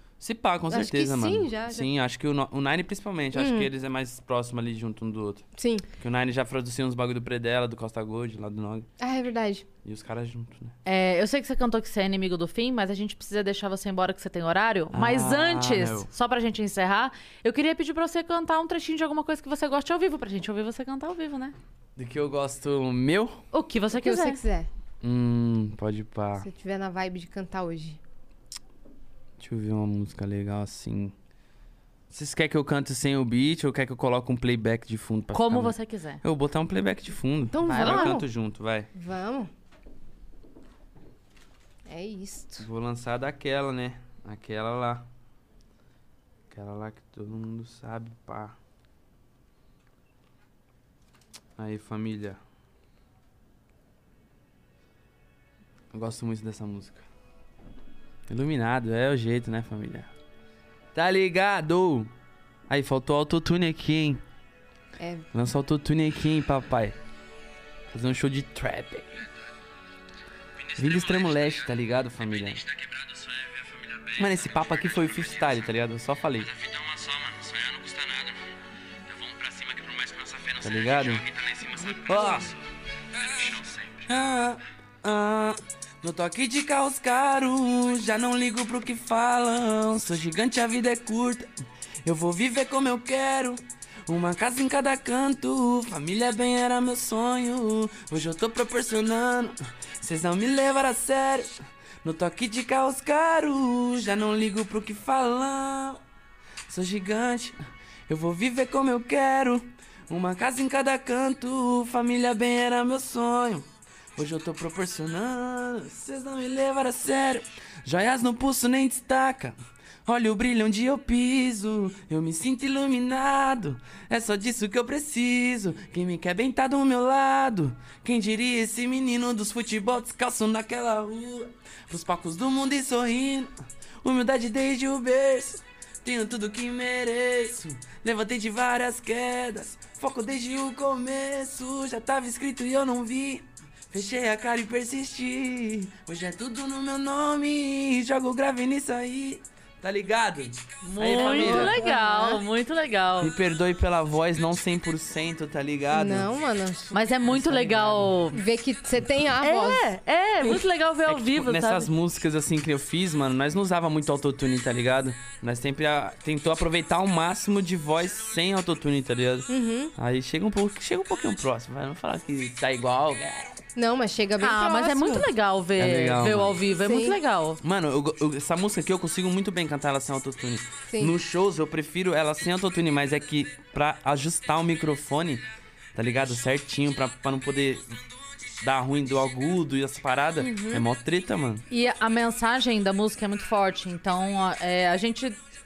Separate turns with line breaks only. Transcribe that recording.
Se pá, com
Acho que
certeza,
sim,
mano.
já, Hum. já.
Sim, acho que o, No- o Nine principalmente. Acho que eles é mais próximo ali junto um do outro.
Sim.
Porque o Nine já produziu uns bagulho do Predela, do Costa Gold, lá do Nog.
Ah, é verdade.
E os caras juntos, né?
É, eu sei que você cantou que você é inimigo do fim, mas a gente precisa deixar você embora que você tem horário. mas
Ah,
antes,
meu.
só pra gente encerrar, eu queria pedir pra você cantar um trechinho de alguma coisa que você goste ao vivo, pra gente ouvir você cantar ao vivo, né?
Do que eu gosto meu?
O que você
O que
quiser.
você quiser.
Hum, pode pá.
Se eu tiver na vibe de cantar hoje.
Deixa eu ver uma música legal assim. Vocês querem que eu cante sem o beat ou quer que eu coloque um playback de fundo pra
Como
ficar mais-
você quiser.
Eu vou botar um playback de fundo.
Então
vai Eu
vamos.
canto junto, vai.
Vamos? É isto.
Vou lançar daquela, né? Aquela lá. Aquela lá que todo mundo sabe, pá. Aí, família. Eu gosto muito dessa música. Iluminado, é o jeito, né, família? Tá ligado? Aí, faltou autotune aqui, hein?
É.
Lança autotune aqui, hein, papai. Fazer um show de trap. Vim do extremo leste, tá ligado, família? Mano, esse papo aqui foi freestyle, tá ligado? Eu só falei.
A vida é uma só, mano. Sonhar não custa nada, mano. Então vamos pra cima que por mais que nossa fé não
Tá
seja
ligado?
de alguém, tá lá em cima, sabe?
Ó.
Tá no chão sempre.
Ah, ah, no toque de carros caros, já não ligo pro que falam. Sou gigante, a vida é curta. Eu vou viver como eu quero. Uma casa em cada canto, família bem era meu sonho. Hoje eu tô proporcionando, vocês não me levaram a sério. No toque de carros caros, já não ligo pro que falam. Sou gigante, eu vou viver como eu quero. Uma casa em cada canto, família bem era meu sonho. Hoje eu tô proporcionando, vocês não me levaram a sério. Joias no pulso nem destaca. Olha o brilho onde eu piso, eu me sinto iluminado. É só disso que eu preciso. Quem me quer bem tá do meu lado. Quem diria esse menino dos futebol descalço naquela rua? Pros palcos do mundo e sorrindo. Humildade desde o berço. Tenho tudo que mereço. Levantei de várias quedas. Foco desde o começo. Já tava escrito e eu não vi. Fechei a cara e persisti. Hoje é tudo no meu nome. Jogo grave nisso aí. Tá ligado? Aí,
Muito
família.
legal, muito legal.
Me perdoe pela voz, não 100%, tá ligado?
Não, mano.
Mas é muito legal.
Ver que você tem a voz.
É, é, muito legal ver
É
ao
que, tipo,
vivo,
nessas
sabe?
músicas assim que eu fiz, mano, nós não usava muito autotune, tá ligado? Nós sempre ah, tentou aproveitar o máximo de voz sem autotune, tá ligado?
Uhum.
Aí chega um pouco, chega um pouquinho próximo, vai não falar que tá igual. é.
Não, mas chega bem
Ah, mas é
próximo.
muito legal ver,
É legal,
ver o
mano.
ao vivo, é
Sim.
muito legal.
Mano, eu- eu- essa música aqui eu consigo muito bem cantar ela sem autotune.
Sim.
Nos shows eu prefiro ela sem autotune, mas é que pra ajustar o microfone, tá ligado? Certinho, pra, pra não poder dá ruim do agudo e as paradas.
Uhum.
É mó treta, mano.
E a mensagem da música é muito forte, então a- é, a gente.